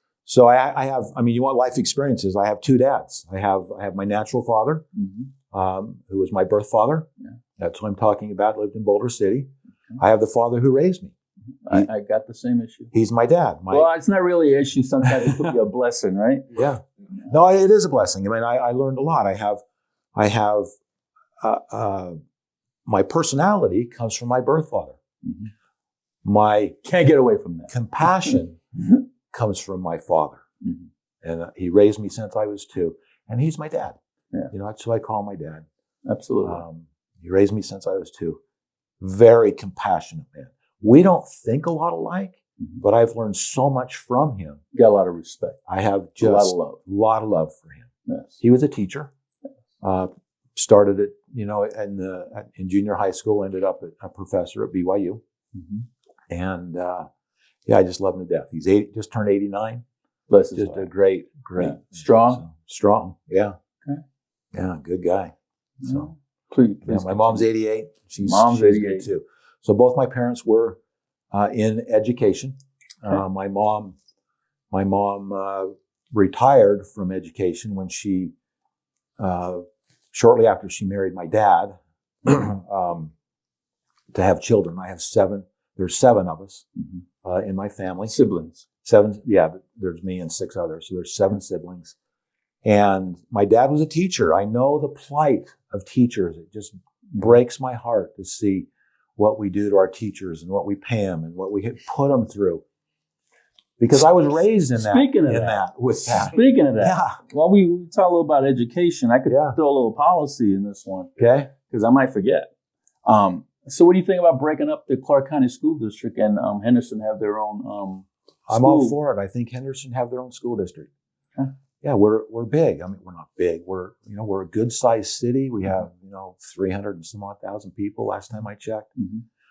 so I, I have. I mean, you want life experiences? I have two dads. I have I have my natural father, Mhm. um, who was my birth father. Yeah. That's who I'm talking about. Lived in Boulder City. I have the father who raised me. I, I got the same issue. He's my dad. My well, it's not really an issue. Sometimes it could be a blessing, right? Yeah. No, it is a blessing. I mean, I, I learned a lot. I have, I have, uh, uh, my personality comes from my birth father. Mhm. My Can't get away from that. compassion Mhm. comes from my father, Mhm. and uh, he raised me since I was two, and he's my dad. Yeah. You know, that's who I call my dad. Absolutely. Um, he raised me since I was two. Very compassionate man. We don't think a lot alike, Mhm. but I've learned so much from him. got a lot of respect, I have a lot just of love. lot of love for him. Yes. he was a teacher. Uh, started at you know in the at- in junior high school, ended up a- a professor at BYU, Mhm. and uh, yeah, I just love him to death. He's eight, just turned eighty nine. Bless his Just a heart. great, great, Yeah. Strong? so, strong. Yeah, Okay. yeah, good guy. So Please, yeah, please my mom's eighty eight. She's Mom's she's good 88. too. So both my parents were uh, in education. Uh, my mom, my mom uh, retired from education when she, uh, shortly after she married my dad, um, to have children. I have seven. There's seven of us Mhm. uh, in my family. siblings. Seven. Yeah, there's me and six others. So there's seven siblings. And my dad was a teacher. I know the plight of teachers. It just breaks my heart to see what we do to our teachers and what we pay them and what we put them through. Because I was raised in that, Speaking of in that. with that. Speaking of that, Yeah. while we we talk a little about education, I could Yeah. throw a little policy in this one Okay. because I might forget. Um, so, what do you think about breaking up the Clark County School District and um, Henderson have their own? Um, I'm all School. for it. I think Henderson have their own school district. Okay. Yeah, we're we're big. I mean, we're not big. We're you know we're a good sized city. We have you know 300 and some odd thousand people. Last time I checked, Mhm.